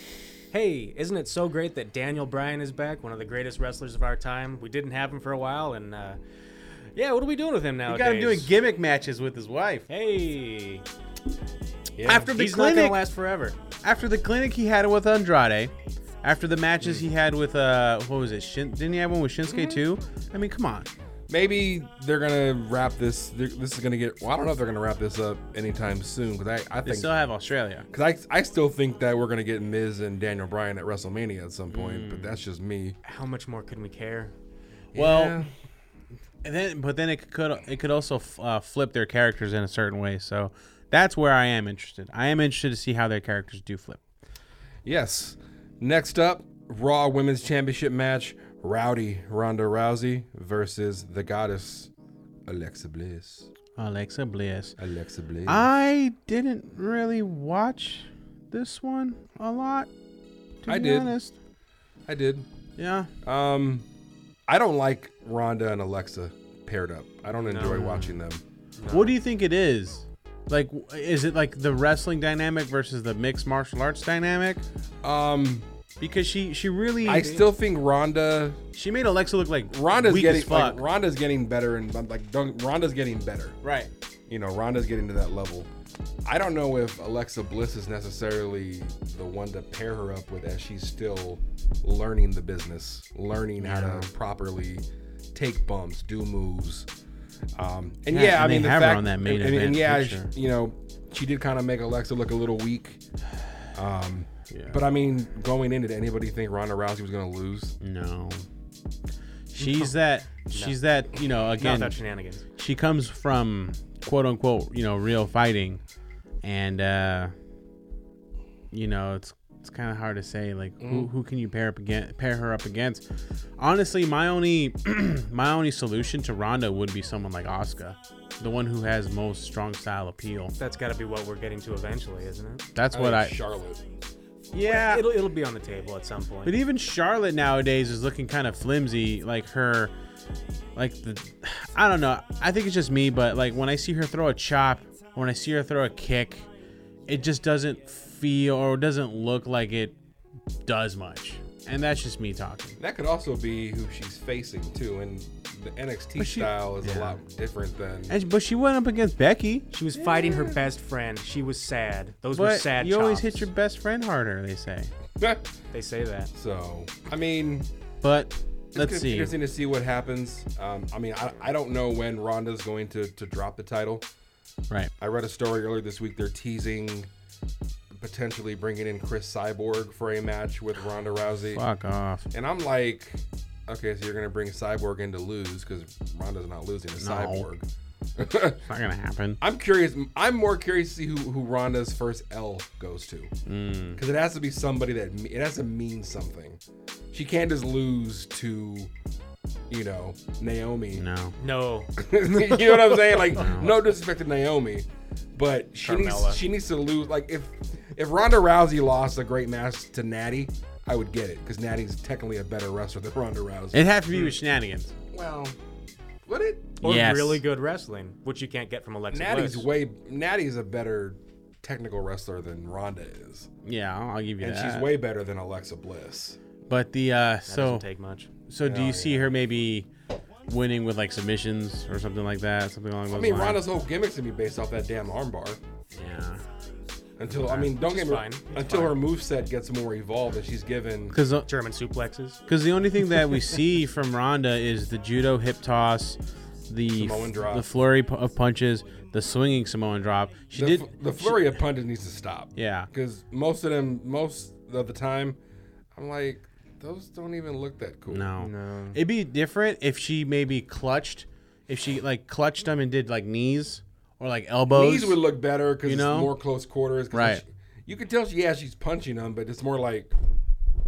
Hey, isn't it so great that Daniel Bryan is back? One of the greatest wrestlers of our time. We didn't have him for a while, and uh, yeah, what are we doing with him now? you got him doing gimmick matches with his wife. Hey, After the he's not clinic, gonna last forever. after the clinic he had with Andrade, after the matches he had with uh, what was it? Shin- didn't he have one with Mm-hmm. Shinsuke too? I mean, come on. Maybe they're gonna wrap this. they're- This is gonna get. Well, I don't know if they're gonna wrap this up anytime soon because I, I They think still have Australia. because I, I still think that we're gonna get Miz and Daniel Bryan at WrestleMania at some point. But that's just me. How much more can we care? Mm. Well, and then but then it could it could also f- uh, flip their characters in a certain way. So that's where I am interested. I am interested to see how their characters do flip. Yes. Next up, Raw Women's Championship match: Rowdy Ronda Rousey versus the Goddess Alexa Bliss. Alexa Bliss. Alexa Bliss. I didn't really watch this one a lot. To I be did. honest. I did. Yeah. Um, I don't like Ronda and Alexa paired up. I don't enjoy watching them. What do you think it is? Like, w- is it like the wrestling dynamic versus the mixed martial arts dynamic? Um, Because she she really I still think Ronda she made Alexa look like Ronda's weak getting as like fuck. Ronda's getting better and I'm like don't, Ronda's getting better. right. You know, Ronda's getting to that level. I don't know if Alexa Bliss is necessarily the one to pair her up with as she's still learning the business, learning how to properly take bumps, do moves. Um, and yeah, Yeah, I and they mean the have her fact, on that main and, and event yeah, picture. you know, she did kind of make Alexa look a little weak. Um, But I mean, going in, did anybody think Ronda Rousey was going to lose? No. She's that she's that you know Not again without shenanigans. she comes from quote unquote you know real fighting, and uh you know it's it's kind of hard to say like who who can you pair up again pair her up against. Honestly, my only my only solution to Ronda would be someone like Oscar, the one who has most strong style appeal. That's got to be what we're getting to eventually, isn't it? That's what I think Charlotte. yeah. It'll it'll be on the table at some point. But even Charlotte nowadays is looking kind of flimsy. Like her, like the, I don't know. I think it's just me, but like when I see her throw a chop, when I see her throw a kick, it just doesn't feel or doesn't look like it does much. And that's just me talking. That could also be who she's facing too, and the NXT But she- style is yeah. a lot different than. And, but she went up against Becky. she was fighting her best friend. She was sad. Those were But sad. you always chops. hit your best friend harder, they say. They say that. so, I mean, But let's it's see. interesting to see what happens. Um, I mean, I, I don't know when Ronda's going to to drop the title. Right. I read a story earlier this week. They're teasing potentially bringing in Chris Cyborg for a match with Ronda Rousey, Fuck off. and I'm like, okay, so you're gonna bring Cyborg in to lose because Ronda's not losing to Cyborg. It's not gonna happen. I'm curious. I'm more curious to see who, who Ronda's first L goes to, because it has to be somebody that me- it has to mean something. She can't just lose to, you know, Naomi. No. No, you know what I'm saying? Like, no disrespect to Naomi, but she Carmella. needs she needs to lose. Like, if if Ronda Rousey lost a great match to Natty, I would get it because Natty's technically a better wrestler than Ronda Rousey. It'd have to be with shenanigans. well, would it? or Yes. really good wrestling, which you can't get from Alexa Natty's Bliss. way Natty's a better technical wrestler than Ronda is, Yeah, I'll, I'll give you and that. she's way better than Alexa Bliss. but the uh, That so doesn't take much. so do you see her maybe winning with like submissions or something like that, something along those I mean, lines? Ronda's whole gimmick's gonna be based off that damn armbar. yeah, Until I mean, don't Which get is me fine. It's until fine. her moveset gets more evolved and she's given because German suplexes. Because uh, the only thing that we see from Ronda is the judo hip toss, the Samoan drop. the flurry pu- of punches, the swinging Samoan drop. She the, did. fl- the flurry of punches needs to stop. Yeah. because most of them, most of the time, I'm like, those don't even look that cool. no. It'd be different if she maybe clutched, if she like clutched them and did like knees or like elbows. knees would look better because You know? it's more close quarters. 'cause Right. she- you could tell, she, yeah, she's punching them, but it's more like